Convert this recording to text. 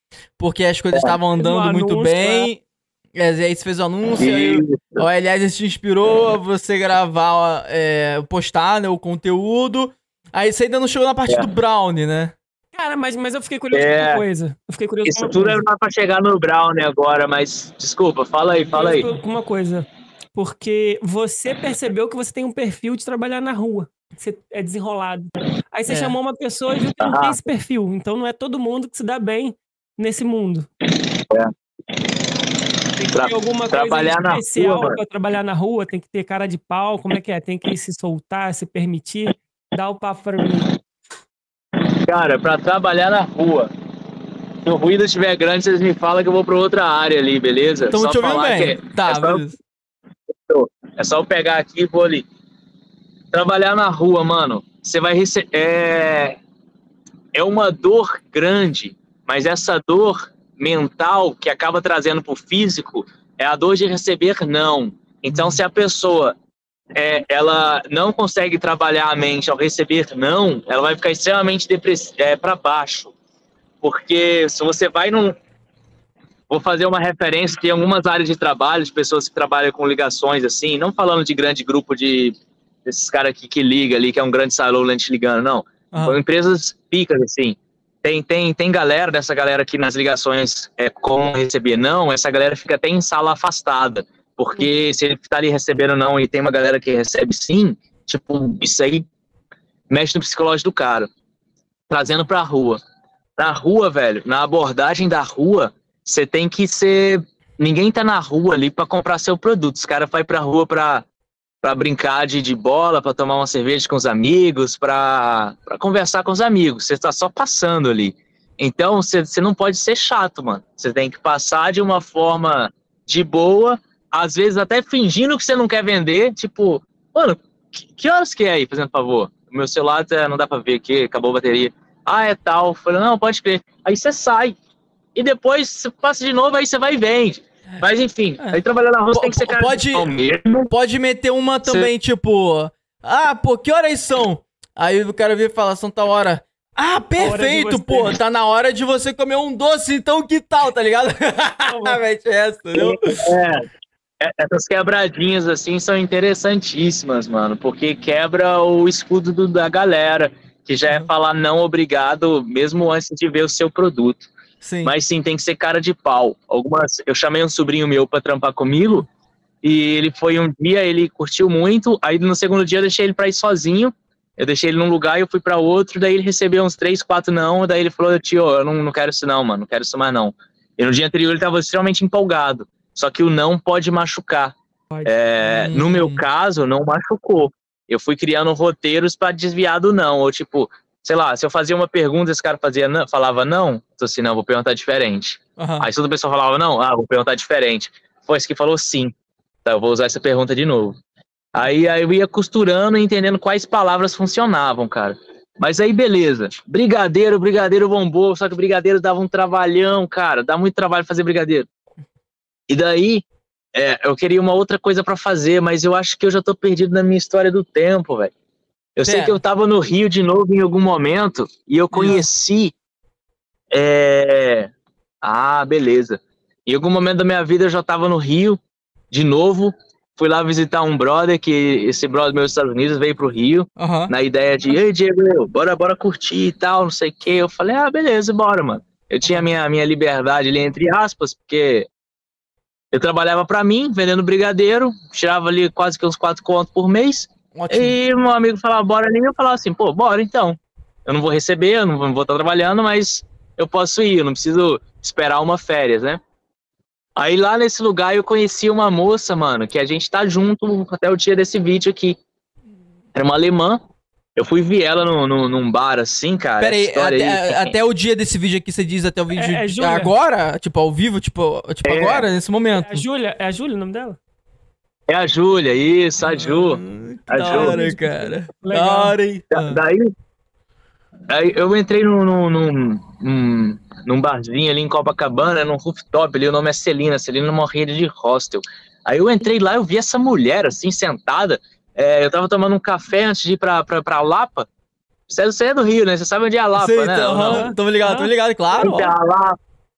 porque as coisas é. estavam andando anúncio, muito bem. É. E aí você fez o anúncio, aí, o Elias te inspirou a você gravar, é, postar né, o conteúdo. Aí você ainda não chegou na parte é. do Brownie, né? Cara, mas, mas eu fiquei curioso é, com uma coisa. Eu fiquei curioso Isso tudo é pra chegar no Brownie agora, mas desculpa, fala aí, fala aí. Com uma coisa. Porque você percebeu que você tem um perfil de trabalhar na rua. Você é desenrolado. Aí você é. chamou uma pessoa e viu que não tem esse perfil. Então não é todo mundo que se dá bem nesse mundo. É. Tem que ter alguma trabalhar coisa especial para trabalhar na rua, tem que ter cara de pau, como é que é? Tem que se soltar, se permitir. Dá o papo para mim. Cara, para trabalhar na rua, se o ruído estiver grande, vocês me falam que eu vou para outra área ali, beleza? Estão te ouvindo bem. Tá, é só, é só eu pegar aqui e vou ali. Trabalhar na rua, mano, você vai receber. É... é uma dor grande, mas essa dor mental que acaba trazendo pro físico é a dor de receber não. Então, se a pessoa é, ela não consegue trabalhar a mente ao receber não, ela vai ficar extremamente é, para baixo. Porque se você vai num. Vou fazer uma referência que em algumas áreas de trabalho, de pessoas que trabalham com ligações assim, não falando de grande grupo de desses caras aqui que liga ali, que é um grande salão lente ligando, não. São empresas picas, assim. Tem, tem, tem galera dessa galera aqui nas ligações é, com receber não, essa galera fica até em sala afastada porque se ele tá ali recebendo não e tem uma galera que recebe sim, tipo, isso aí mexe no psicológico do cara. Trazendo pra rua. Na rua, velho, na abordagem da rua, você tem que ser. Ninguém tá na rua ali para comprar seu produto. Os caras vai pra rua pra, para brincar de, de bola, para tomar uma cerveja com os amigos, para conversar com os amigos. Você está só passando ali. Então você não pode ser chato, mano. Você tem que passar de uma forma de boa, às vezes até fingindo que você não quer vender. Tipo, mano, que, que horas que é aí, fazendo favor? Meu celular não dá para ver aqui, acabou a bateria. Ah, é tal. Falei, não, pode crer. Aí você sai. E depois você passa de novo, aí você vai e vende. Mas enfim, é. aí trabalhar na rua tem que ser cara pode, mesmo. Pode meter uma também, Cê... tipo, ah, pô, que horas são? Aí o cara vem e fala, são tal hora. Ah, perfeito, pô, tá na hora de você comer um doce, então que tal, tá ligado? Mete essa, entendeu? É, é, essas quebradinhas assim são interessantíssimas, mano, porque quebra o escudo do, da galera, que já é falar não obrigado mesmo antes de ver o seu produto. Sim. Mas sim, tem que ser cara de pau. Algumas, eu chamei um sobrinho meu para trampar comigo e ele foi um dia, ele curtiu muito. Aí no segundo dia eu deixei ele para ir sozinho. Eu deixei ele num lugar e eu fui para outro. Daí ele recebeu uns três, quatro não. Daí ele falou: Tio, eu não, não quero isso não, mano, não quero isso mais não. E no dia anterior ele estava extremamente empolgado. Só que o não pode machucar. Pode. É, hum. No meu caso, não machucou. Eu fui criando roteiros para desviar do não. Ou tipo, sei lá, se eu fazia uma pergunta esse cara fazia não, falava não, então assim, não, vou perguntar diferente. Uhum. Aí se outra pessoa falava não, ah, vou perguntar diferente. Foi esse que falou sim. Tá, eu vou usar essa pergunta de novo. Aí, aí eu ia costurando e entendendo quais palavras funcionavam, cara. Mas aí, beleza. Brigadeiro, brigadeiro bombou, só que brigadeiro dava um trabalhão, cara. Dá muito trabalho fazer brigadeiro. E daí, é, eu queria uma outra coisa para fazer, mas eu acho que eu já tô perdido na minha história do tempo, velho. Eu sei que eu tava no Rio de novo em algum momento e eu conheci. É... Ah, beleza. Em algum momento da minha vida eu já tava no Rio de novo. Fui lá visitar um brother que esse brother meu dos Estados Unidos veio pro Rio uhum. na ideia de, ei Diego, bora, bora curtir e tal, não sei o que. Eu falei, ah, beleza, bora, mano. Eu tinha a minha, minha liberdade ali, entre aspas, porque eu trabalhava para mim, vendendo brigadeiro, tirava ali quase que uns quatro contos por mês. Ótimo. E meu amigo falava, bora ali, eu falava assim, pô, bora então. Eu não vou receber, eu não vou estar trabalhando, mas eu posso ir, eu não preciso esperar uma férias, né? Aí lá nesse lugar eu conheci uma moça, mano, que a gente tá junto até o dia desse vídeo aqui. Era uma alemã. Eu fui ver ela no, no, num bar assim, cara. Pera aí, até, aí. até, o dia desse vídeo aqui, você diz até o vídeo é, é agora? Tipo, ao vivo? Tipo, tipo é. agora, nesse momento? É a Júlia, é a Júlia o nome dela? É a Júlia, isso, a Ju. Ah, a da Ju. hora, cara. Legal. Da hora, hein? Da, daí, daí eu entrei num, num, num, num barzinho ali em Copacabana, num rooftop ali, o nome é Celina, Celina é rede de hostel. Aí eu entrei lá, eu vi essa mulher assim, sentada. É, eu tava tomando um café antes de ir pra, pra, pra Lapa. Você é do Rio, né? Você sabe onde é a Lapa, Sei, né? Então, tô ligado, tô ligado, claro. A Lapa.